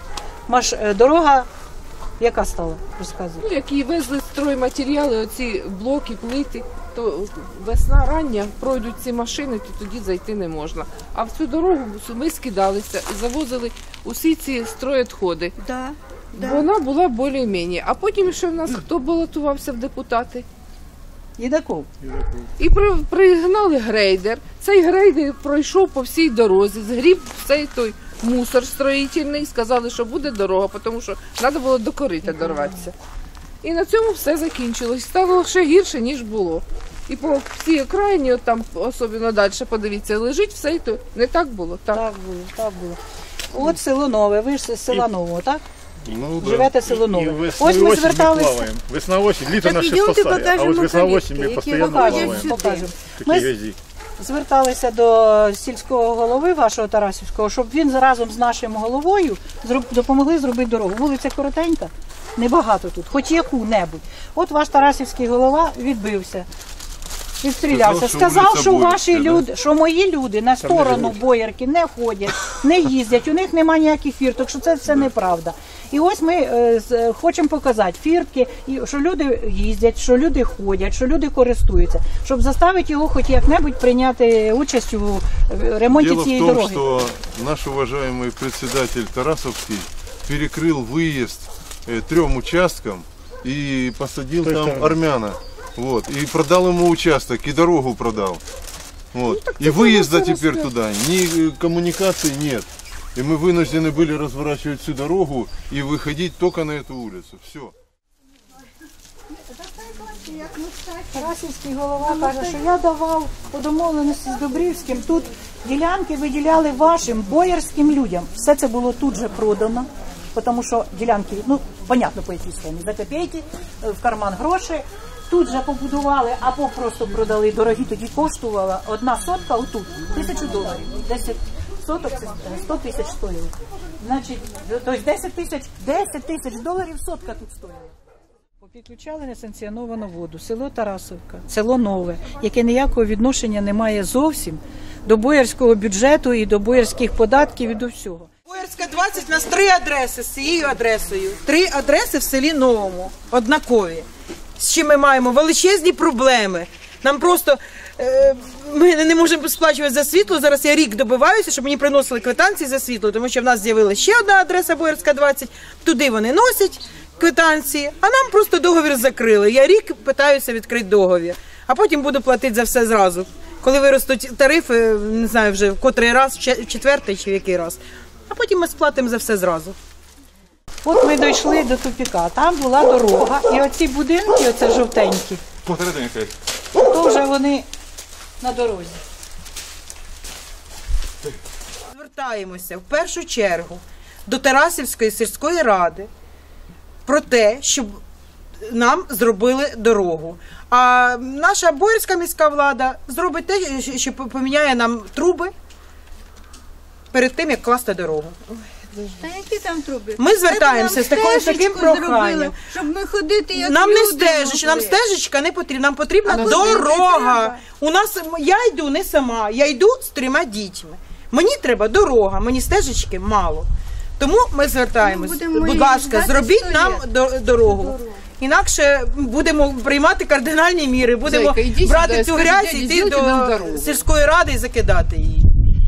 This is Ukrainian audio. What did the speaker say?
Маш, е, дорога яка стала? Розказуй. Ну, які везли стройматеріали, оці блоки, плити, то весна рання пройдуть ці машини, то тоді зайти не можна. А в цю дорогу ми скидалися і завозили усі ці стройотходи. Да, Вона була більш-менш. А потім ще в нас хто балотувався в депутати. Єдаков. І при, пригнали грейдер. Цей грейдер пройшов по всій дорозі, згріб цей той мусор строїтельний, сказали, що буде дорога, тому що треба було до корита дорватися. І на цьому все закінчилось. Стало ще гірше, ніж було. І по всій окраїні, от там особливо далі, подивіться, лежить все і то не так було. Так. Так було, так було. От село Нове, ви ж з села Нового, так? Ну, Живете село Нове. Ось ми зверталися. плаваем. Весна осень, лето Так наши идемте спасали, а вот весна які постоянно виходять плаваем. сюди. покажемо. Ми вези. Зверталися до сільського голови вашого Тарасівського, щоб він разом з нашим головою допомогли зробити дорогу. Вулиця коротенька, небагато тут, хоч яку-небудь. От ваш Тарасівський голова відбився відстрілявся. Сказав, що, Сказав, що Боярки, ваші люди, що мої люди на сторону боярки не ходять, не їздять, у них немає ніяких фірток, що це все неправда. І ось ми е, е, хочемо показати фіртки, і що люди їздять, що люди ходять, що люди користуються, щоб заставити його хоч як-небудь прийняти участь у е, ремонті Дело в цієї дороги. что наш уважаємий председатель Тарасовський перекрив виїзд е, трьом участкам і посадив там армяна. Вот. И продал ему участок, и дорогу продал. Вот. Ну, и выезда теперь рассказать. туда, ни э, коммуникации нет. И мы вынуждены были разворачивать всю дорогу и выходить только на эту улицу. Все. Тарасівський голова каже, що я давав по домовленості з Добрівським. Тут ділянки виділяли вашим боярським людям. Все це було тут же продано тому що ділянки, ну, понятно по якій схемі, за копійки, е, в карман гроші. Тут же побудували або просто продали дорогі, тоді коштувала одна сотка отут, тисячу доларів. 10 соток це 100 тисяч стоїло. Значить, тобто 10 тисяч, 10 тисяч доларів сотка тут стоїла. Підключали несанкціоновану воду, село Тарасовка, село Нове, яке ніякого відношення не має зовсім до боярського бюджету і до боярських податків і до всього. Боярська 20, у нас три адреси з цією адресою. Три адреси в селі Новому, однакові. З чим ми маємо величезні проблеми. Нам просто е, ми не можемо сплачувати за світло. Зараз я рік добиваюся, щоб мені приносили квитанції за світло, тому що в нас з'явилася ще одна адреса Боярська 20. Туди вони носять квитанції, а нам просто договір закрили. Я рік питаюся відкрити договір, а потім буду платити за все зразу. Коли виростуть тарифи, не знаю вже в котрий раз, в четвертий чи в який раз. А потім ми сплатимо за все зразу. От ми дійшли до тупіка, там була дорога, і оці будинки, оце жовтенькі, то вже вони на дорозі. Звертаємося в першу чергу до Тарасівської сільської ради про те, щоб нам зробили дорогу. А наша боярська міська влада зробить те, що поміняє нам труби перед тим, як класти дорогу. Та які там труби? Ми звертаємося з такою- з таким проханням. Щоб ми ходити як Нам не люди стежечка, нам могли. стежечка не потрібна. Нам потрібна А дорога. У нас я йду не сама, я йду з трьома дітьми. Мені треба дорога, мені стежечки мало. Тому ми звертаємось. Ми будемо Будь її ласка, ждати зробіть нам літ. до- дорогу. Інакше будемо приймати кардинальні міри, будемо Зайка, іди брати сюди, цю скажи, грязь, дяді, йти зробіть нам до дорогу. сільської ради і закидати її.